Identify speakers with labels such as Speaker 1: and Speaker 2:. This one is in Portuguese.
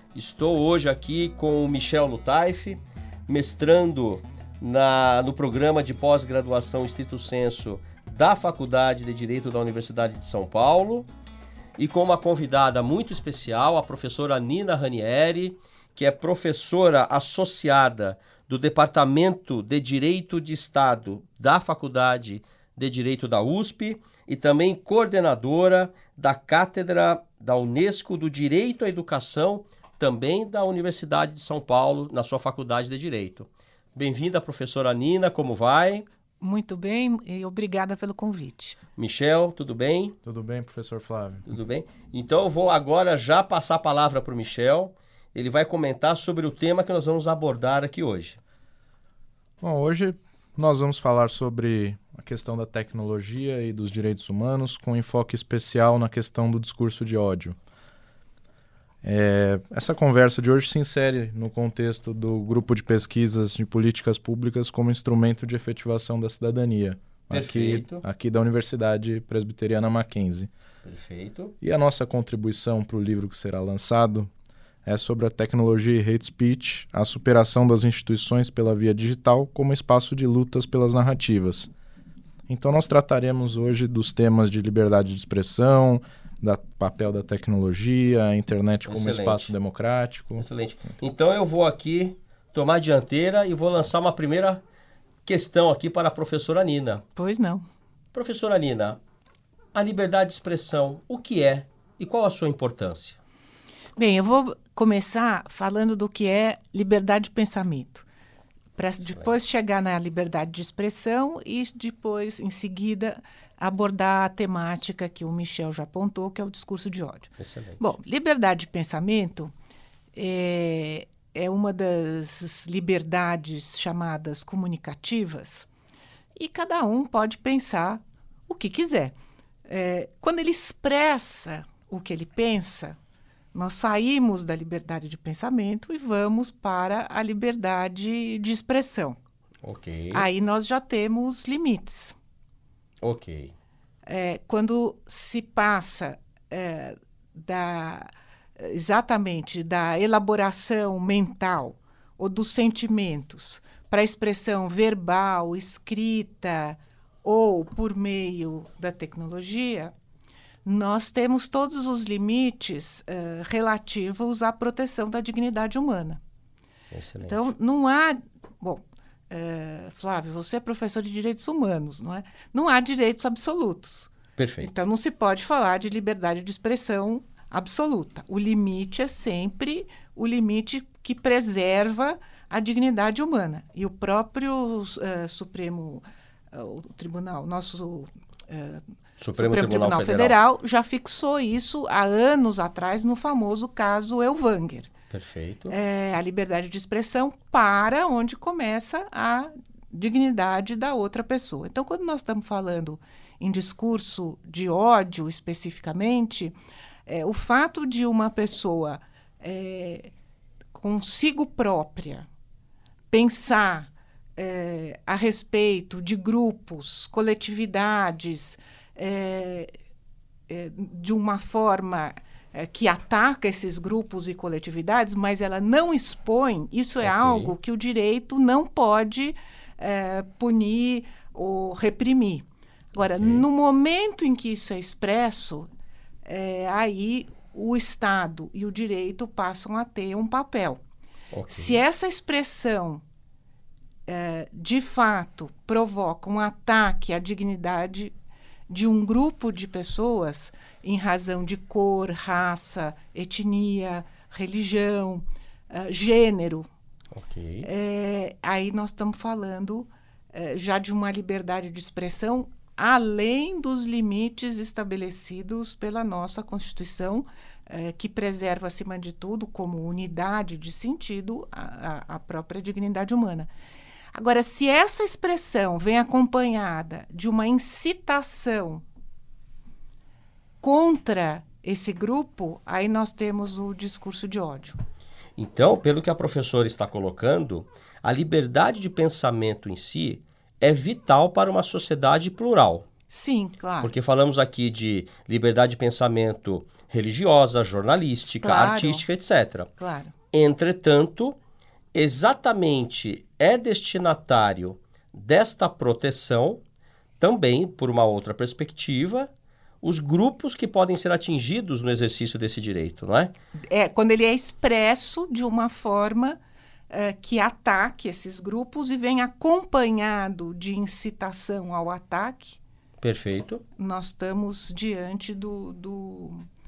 Speaker 1: Estou hoje aqui com o Michel Lutaif, mestrando na, no programa de pós-graduação Instituto Senso da Faculdade de Direito da Universidade de São Paulo, e com uma convidada muito especial, a professora Nina Ranieri, que é professora associada do Departamento de Direito de Estado da Faculdade de Direito da USP e também coordenadora da Cátedra da Unesco do Direito à Educação, também da Universidade de São Paulo, na sua Faculdade de Direito. Bem-vinda, professora Nina, como vai?
Speaker 2: Muito bem e obrigada pelo convite.
Speaker 1: Michel, tudo bem?
Speaker 3: Tudo bem, professor Flávio.
Speaker 1: Tudo bem? Então eu vou agora já passar a palavra para o Michel ele vai comentar sobre o tema que nós vamos abordar aqui hoje.
Speaker 3: Bom, hoje nós vamos falar sobre a questão da tecnologia e dos direitos humanos, com enfoque especial na questão do discurso de ódio. É, essa conversa de hoje se insere no contexto do grupo de pesquisas de políticas públicas como instrumento de efetivação da cidadania, aqui, aqui da Universidade Presbiteriana Mackenzie.
Speaker 1: Perfeito.
Speaker 3: E a nossa contribuição para o livro que será lançado é sobre a tecnologia e hate speech, a superação das instituições pela via digital como espaço de lutas pelas narrativas. Então nós trataremos hoje dos temas de liberdade de expressão, da papel da tecnologia, a internet como Excelente. espaço democrático.
Speaker 1: Excelente. Então eu vou aqui tomar a dianteira e vou lançar uma primeira questão aqui para a professora Nina.
Speaker 2: Pois não.
Speaker 1: Professora Nina, a liberdade de expressão, o que é e qual a sua importância?
Speaker 2: Bem, eu vou começar falando do que é liberdade de pensamento, para depois chegar na liberdade de expressão e depois, em seguida, abordar a temática que o Michel já apontou, que é o discurso de ódio.
Speaker 1: Excelente.
Speaker 2: Bom, liberdade de pensamento é, é uma das liberdades chamadas comunicativas e cada um pode pensar o que quiser. É, quando ele expressa o que ele pensa, nós saímos da liberdade de pensamento e vamos para a liberdade de expressão.
Speaker 1: Ok.
Speaker 2: Aí nós já temos limites.
Speaker 1: Ok.
Speaker 2: É, quando se passa é, da exatamente da elaboração mental ou dos sentimentos para a expressão verbal, escrita ou por meio da tecnologia, nós temos todos os limites uh, relativos à proteção da dignidade humana.
Speaker 1: Excelente.
Speaker 2: Então, não há. Bom, uh, Flávio, você é professor de direitos humanos, não é? Não há direitos absolutos.
Speaker 1: Perfeito.
Speaker 2: Então, não se pode falar de liberdade de expressão absoluta. O limite é sempre o limite que preserva a dignidade humana. E o próprio uh, Supremo o Tribunal, nosso
Speaker 1: Supremo, Supremo Tribunal, Tribunal
Speaker 2: Federal. Federal. já fixou isso há anos atrás no famoso caso Elvanger.
Speaker 1: Perfeito.
Speaker 2: É, a liberdade de expressão para onde começa a dignidade da outra pessoa. Então, quando nós estamos falando em discurso de ódio especificamente, é, o fato de uma pessoa é, consigo própria pensar é, a respeito de grupos, coletividades, é, é, de uma forma é, que ataca esses grupos e coletividades, mas ela não expõe, isso é okay. algo que o direito não pode é, punir ou reprimir. Agora, okay. no momento em que isso é expresso, é, aí o Estado e o direito passam a ter um papel. Okay. Se essa expressão é, de fato provoca um ataque à dignidade de um grupo de pessoas em razão de cor, raça, etnia, religião, uh, gênero.
Speaker 1: Okay.
Speaker 2: É, aí nós estamos falando é, já de uma liberdade de expressão além dos limites estabelecidos pela nossa Constituição, é, que preserva, acima de tudo, como unidade de sentido, a, a própria dignidade humana. Agora, se essa expressão vem acompanhada de uma incitação contra esse grupo, aí nós temos o discurso de ódio.
Speaker 1: Então, pelo que a professora está colocando, a liberdade de pensamento em si é vital para uma sociedade plural.
Speaker 2: Sim, claro.
Speaker 1: Porque falamos aqui de liberdade de pensamento religiosa, jornalística,
Speaker 2: Claro.
Speaker 1: artística, etc.
Speaker 2: Claro.
Speaker 1: Entretanto, exatamente é destinatário desta proteção, também por uma outra perspectiva, os grupos que podem ser atingidos no exercício desse direito, não é?
Speaker 2: É, quando ele é expresso de uma forma eh, que ataque esses grupos e vem acompanhado de incitação ao ataque,
Speaker 1: Perfeito.
Speaker 2: nós estamos diante do, do,